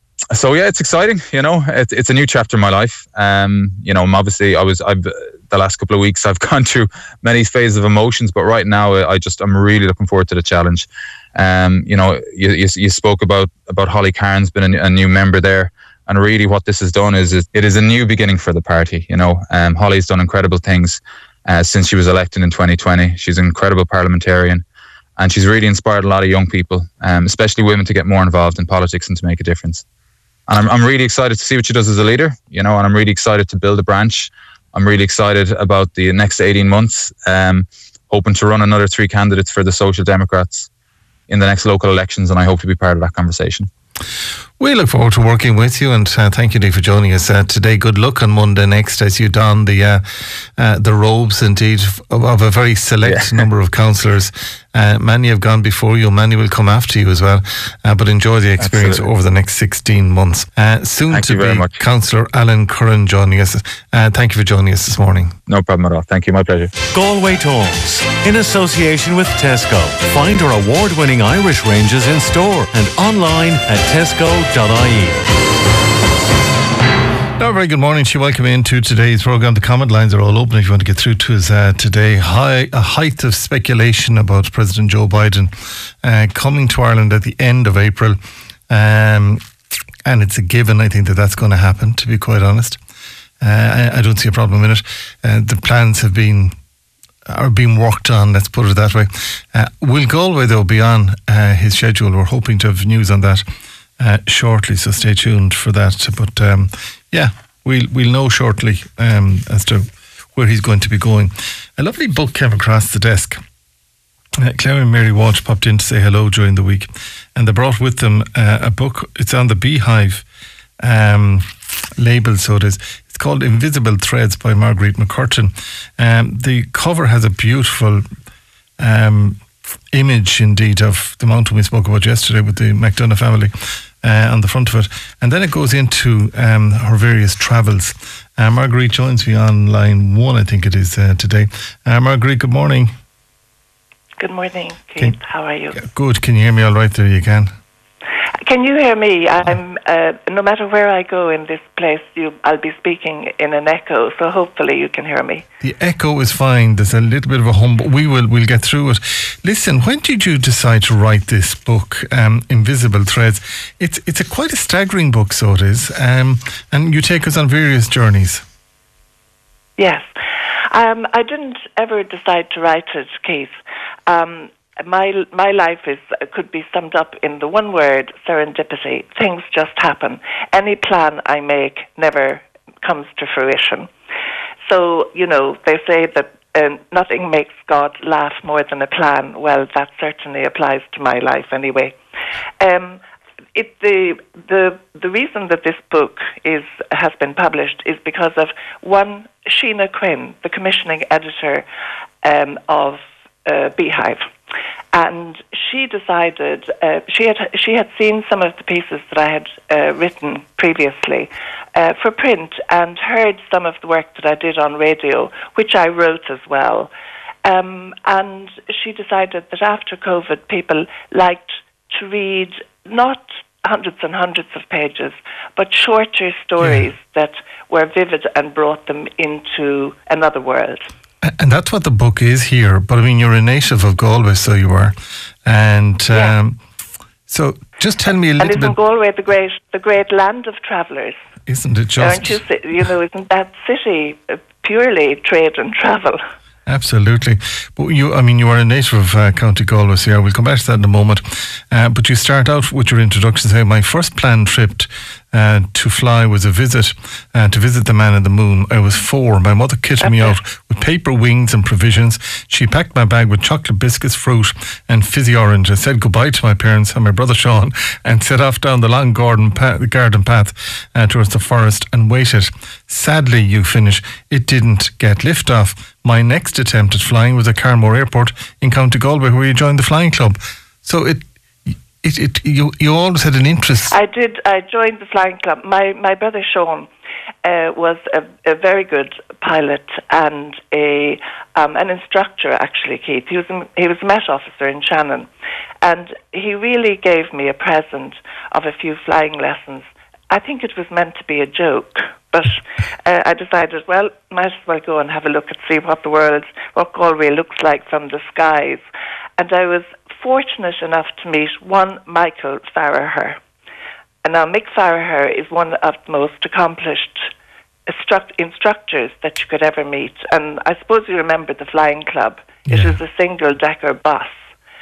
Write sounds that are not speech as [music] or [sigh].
so yeah, it's exciting. You know, it, it's a new chapter in my life. Um, you know, I'm obviously I was I've the last couple of weeks I've [laughs] gone through many phases of emotions, but right now I just I'm really looking forward to the challenge. Um, you know, you, you, you spoke about about Holly Cairns been a, a new member there, and really what this has done is, is it is a new beginning for the party. You know, um, Holly's done incredible things uh, since she was elected in 2020. She's an incredible parliamentarian. And she's really inspired a lot of young people, um, especially women, to get more involved in politics and to make a difference. And I'm, I'm really excited to see what she does as a leader, you know, and I'm really excited to build a branch. I'm really excited about the next 18 months, um, hoping to run another three candidates for the Social Democrats in the next local elections, and I hope to be part of that conversation. We look forward to working with you, and uh, thank you, Dee, for joining us uh, today. Good luck on Monday next as you don the uh, uh, the robes, indeed, of, of a very select Yeah. [laughs] number of councillors. Uh, many have gone before you, many will come after you as well. Uh, but enjoy the experience Absolutely. over the next 16 months. Uh, soon Thank to you very be. Councillor Alan Curran joining us. Uh, thank you for joining us this morning. No problem at all. Thank you. My pleasure. Galway Talks, in association with Tesco. Find our award winning Irish ranges in store and online at tesco.ie. Very good morning to you. Welcome into today's programme. The comment lines are all open if you want to get through to us uh, today. High, a height of speculation about President Joe Biden uh, coming to Ireland at the end of April. Um, and it's a given, I think, that that's going to happen, to be quite honest. Uh, I, I don't see a problem in it. Uh, the plans have been are being worked on, let's put it that way. Uh, will Galway, though, be on uh, his schedule? We're hoping to have news on that uh, shortly, so stay tuned for that. But um, yeah, we'll, we'll know shortly um, as to where he's going to be going. A lovely book came across the desk. Uh, Claire and Mary Walsh popped in to say hello during the week, and they brought with them uh, a book. It's on the Beehive um, label, so it is. It's called Invisible Threads by Marguerite McCurtain. Um, the cover has a beautiful um, image, indeed, of the mountain we spoke about yesterday with the McDonough family uh, on the front of it. And then it goes into um, her various travels. Uh, Marguerite joins me on line one, I think it is uh, today. Uh, Marguerite, good morning. Good morning, Can- How are you? Good. Can you hear me all right there? You can. Can you hear me? I'm uh, no matter where I go in this place, you I'll be speaking in an echo, so hopefully you can hear me. The echo is fine. There's a little bit of a hum, but we will we'll get through it. Listen, when did you decide to write this book, um, Invisible Threads? It's it's a quite a staggering book, so it is. Um, and you take us on various journeys. Yes, um, I didn't ever decide to write it, Keith. Um, my my life is could be summed up in the one word serendipity. Things just happen. Any plan I make never comes to fruition. So you know they say that uh, nothing makes God laugh more than a plan. Well, that certainly applies to my life anyway. Um, it, the the the reason that this book is has been published is because of one Sheena Quinn, the commissioning editor um, of uh, Beehive and she decided uh, she had she had seen some of the pieces that I had uh, written previously uh, for print and heard some of the work that I did on radio, which I wrote as well. Um, and she decided that after COVID, people liked to read not hundreds and hundreds of pages, but shorter stories yeah. that were vivid and brought them into another world. And that's what the book is here. But I mean, you're a native of Galway, so you are. And yeah. um, so just tell me a little and isn't bit. Galway the great, the great land of travellers? Isn't it just? Aren't you, you know, isn't that city purely trade and travel? Absolutely. But you, I mean, you are a native of uh, County Galway, so yeah, we'll come back to that in a moment. Uh, but you start out with your introduction saying, My first planned trip uh, to fly was a visit uh, to visit the man in the moon. I was four. My mother kitted me out with paper wings and provisions. She packed my bag with chocolate biscuits, fruit, and fizzy orange. I said goodbye to my parents and my brother Sean and set off down the long garden path, garden path uh, towards the forest and waited. Sadly, you finish, it didn't get liftoff. My next attempt at flying was at Carnmore Airport in County Galway, where you joined the flying club. So it it, it, you, you always had an interest. I did. I joined the flying club. My my brother Sean uh, was a, a, very good pilot and a um, an instructor. Actually, Keith, he was a, he was a Met officer in Shannon, and he really gave me a present of a few flying lessons. I think it was meant to be a joke, but uh, I decided, well, might as well go and have a look and see what the world, what Galway looks like from the skies. And I was fortunate enough to meet one Michael Farraher. And now Mick Farraher is one of the most accomplished instructors that you could ever meet. And I suppose you remember the Flying Club. Yeah. It was a single decker bus